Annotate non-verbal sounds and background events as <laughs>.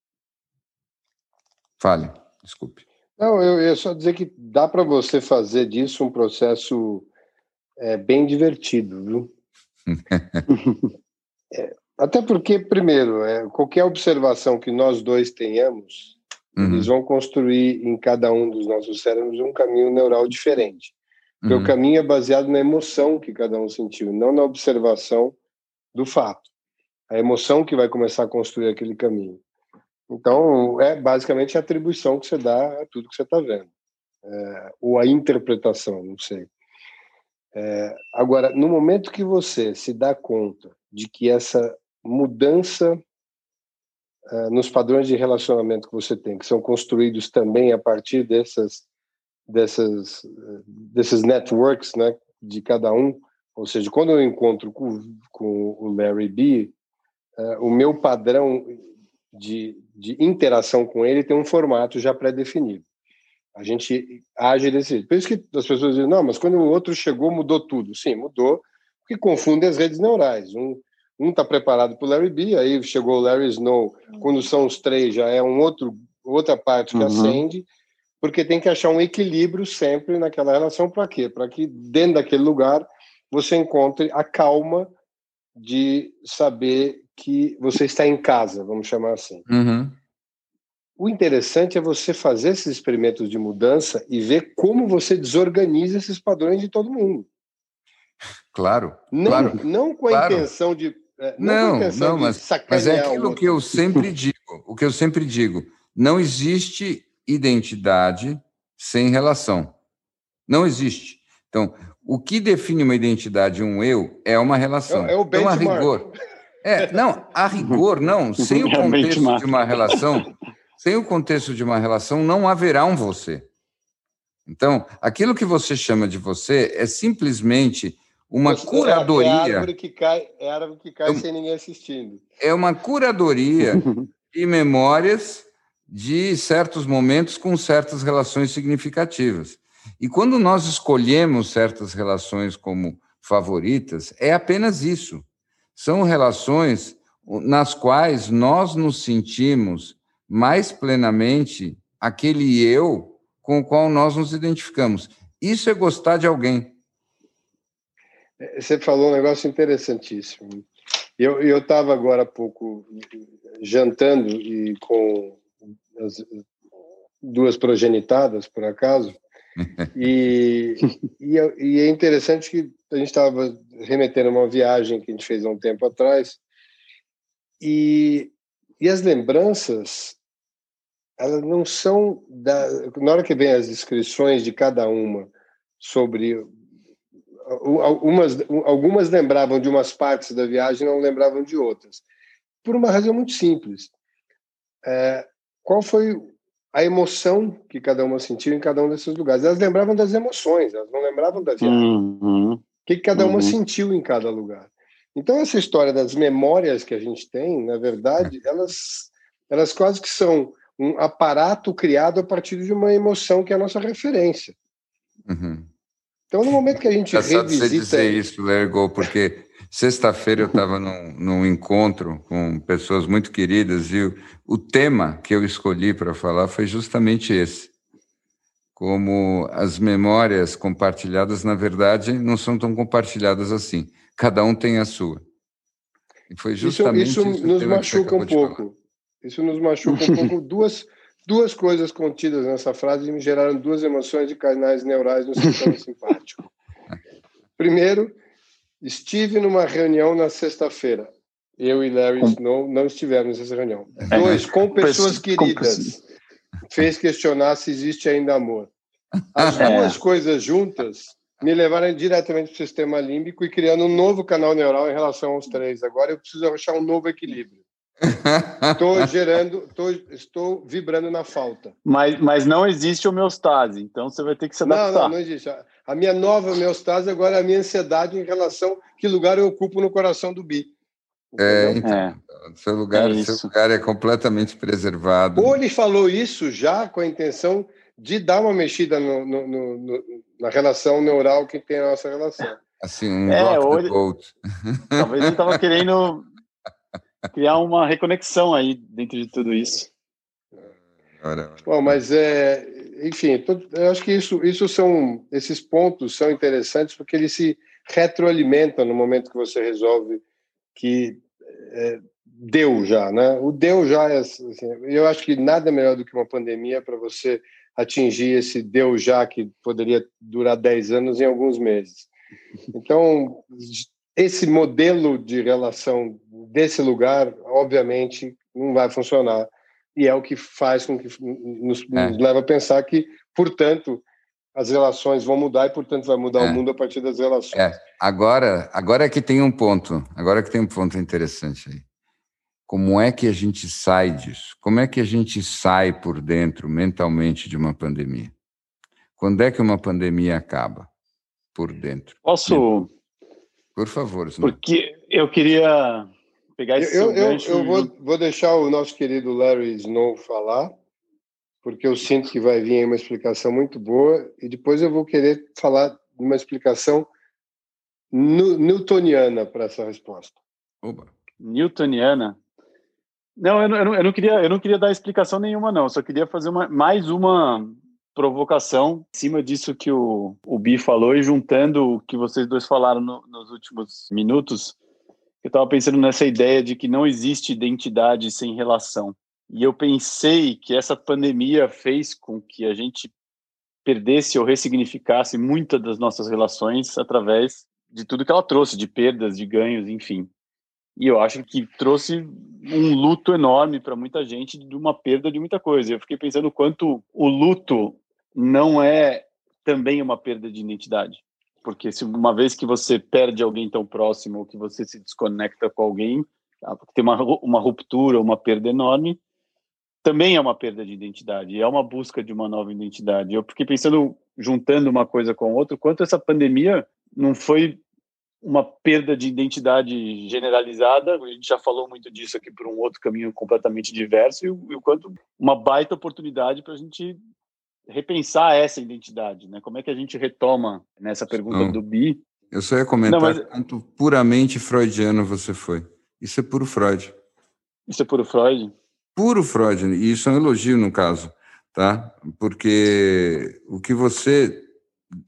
Fale, desculpe. Não, eu ia só dizer que dá para você fazer disso um processo é, bem divertido, viu? <laughs> <laughs> é, até porque, primeiro, é, qualquer observação que nós dois tenhamos, uhum. eles vão construir em cada um dos nossos cérebros um caminho neural diferente. Porque uhum. o caminho é baseado na emoção que cada um sentiu, não na observação do fato. A emoção que vai começar a construir aquele caminho. Então, é basicamente a atribuição que você dá a tudo que você está vendo. É, ou a interpretação, não sei. É, agora, no momento que você se dá conta de que essa mudança é, nos padrões de relacionamento que você tem, que são construídos também a partir dessas dessas desses networks, né, de cada um. Ou seja, quando eu encontro com, com o Larry B, uh, o meu padrão de, de interação com ele tem um formato já pré-definido. A gente age desse jeito. Por isso que as pessoas dizem, não, mas quando o outro chegou, mudou tudo. Sim, mudou, porque confunde as redes neurais. Um um está preparado para o Larry B, aí chegou o Larry Snow. Quando são os três, já é um outro outra parte que uhum. acende porque tem que achar um equilíbrio sempre naquela relação para quê? Para que dentro daquele lugar você encontre a calma de saber que você está em casa, vamos chamar assim. Uhum. O interessante é você fazer esses experimentos de mudança e ver como você desorganiza esses padrões de todo mundo. Claro, não, claro, não com a claro. intenção de não, não, não mas, mas é aquilo que eu sempre digo, o que eu sempre digo, não existe identidade sem relação. Não existe. Então, o que define uma identidade, um eu, é uma relação. É, é o então, a rigor. É, não, a rigor, não. <laughs> Sem o é contexto de uma relação, sem o contexto de uma relação, não haverá um você. Então, aquilo que você chama de você é simplesmente uma você curadoria. É árvore que cai, é árvore que cai é, sem ninguém assistindo. É uma curadoria <laughs> de memórias de certos momentos com certas relações significativas. E quando nós escolhemos certas relações como favoritas, é apenas isso. São relações nas quais nós nos sentimos mais plenamente aquele eu com o qual nós nos identificamos. Isso é gostar de alguém. É, você falou um negócio interessantíssimo. Eu estava agora há pouco jantando e com as, duas progenitadas, por acaso. <laughs> E, e, é, e, é interessante que a gente estava remetendo a uma viagem que a gente fez há um tempo atrás, e, e as lembranças, elas não são. Da, na hora que vem as descrições de cada uma sobre. Algumas, algumas lembravam de umas partes da viagem não lembravam de outras. Por uma razão muito simples. É, qual foi a emoção que cada uma sentiu em cada um desses lugares. Elas lembravam das emoções, elas não lembravam da viagem. Uhum. O que cada uma uhum. sentiu em cada lugar. Então, essa história das memórias que a gente tem, na verdade, elas, elas quase que são um aparato criado a partir de uma emoção que é a nossa referência. Uhum. Então, no momento que a gente é revisita... você dizer isso, Lergo, porque Sexta-feira eu estava num, num, encontro com pessoas muito queridas e o, o tema que eu escolhi para falar foi justamente esse. Como as memórias compartilhadas, na verdade, não são tão compartilhadas assim. Cada um tem a sua. E foi justamente isso. Isso nos machuca um pouco. Isso nos machuca um pouco. Duas, duas coisas contidas nessa frase me geraram duas emoções de canais neurais no sistema <laughs> simpático. Primeiro, Estive numa reunião na sexta-feira. Eu e Larry com... Snow não estivemos nessa reunião. É, Dois, com pessoas queridas. Fez questionar se existe ainda amor. As <laughs> é. duas coisas juntas me levaram diretamente para o sistema límbico e criando um novo canal neural em relação aos três. Agora eu preciso achar um novo equilíbrio. Estou gerando, tô, estou vibrando na falta. Mas, mas não existe homeostase, então você vai ter que se adaptar. Não, não, não existe. A minha nova homeostase agora é a minha ansiedade em relação a que lugar eu ocupo no coração do bi. É, então, é. Seu, lugar, é seu lugar é completamente preservado. Ou ele falou isso já com a intenção de dar uma mexida no, no, no, na relação neural que tem a nossa relação. Assim, um é, ele, Talvez ele estava <laughs> querendo criar uma reconexão aí dentro de tudo isso. Bom, mas é, enfim, eu acho que isso, isso são esses pontos são interessantes porque eles se retroalimentam no momento que você resolve que é, deu já, né? O deu já é assim, eu acho que nada melhor do que uma pandemia para você atingir esse deu já que poderia durar 10 anos em alguns meses. Então, esse modelo de relação desse lugar, obviamente, não vai funcionar. E é o que faz com que nos, é. nos leva a pensar que, portanto, as relações vão mudar e, portanto, vai mudar é. o mundo a partir das relações. É. Agora, agora é que tem um ponto, agora é que tem um ponto interessante aí. Como é que a gente sai disso? Como é que a gente sai por dentro, mentalmente, de uma pandemia? Quando é que uma pandemia acaba por dentro? Posso por favor. Senão... Porque eu queria pegar esse Eu, eu, eu vou, vou deixar o nosso querido Larry Snow falar, porque eu sinto que vai vir uma explicação muito boa, e depois eu vou querer falar uma explicação newtoniana para essa resposta. Oba. Newtoniana? Não eu, não, eu não, queria, eu não queria dar explicação nenhuma, não. Eu só queria fazer uma, mais uma provocação em cima disso que o, o Bi falou e juntando o que vocês dois falaram no, nos últimos minutos, eu estava pensando nessa ideia de que não existe identidade sem relação. E eu pensei que essa pandemia fez com que a gente perdesse ou ressignificasse muitas das nossas relações através de tudo que ela trouxe, de perdas, de ganhos, enfim. E eu acho que trouxe um luto enorme para muita gente de uma perda de muita coisa. Eu fiquei pensando quanto o luto não é também uma perda de identidade. Porque se uma vez que você perde alguém tão próximo, ou que você se desconecta com alguém, tá? tem uma, uma ruptura, uma perda enorme, também é uma perda de identidade, é uma busca de uma nova identidade. Eu fiquei pensando, juntando uma coisa com outra, quanto essa pandemia não foi uma perda de identidade generalizada, a gente já falou muito disso aqui por um outro caminho completamente diverso, e o quanto uma baita oportunidade para a gente repensar essa identidade, né? Como é que a gente retoma nessa pergunta Não. do Bi? Eu só ia comentar Não, mas... quanto puramente freudiano você foi. Isso é puro Freud. Isso é puro Freud? Puro Freud, e isso é um elogio no caso, tá? Porque o que você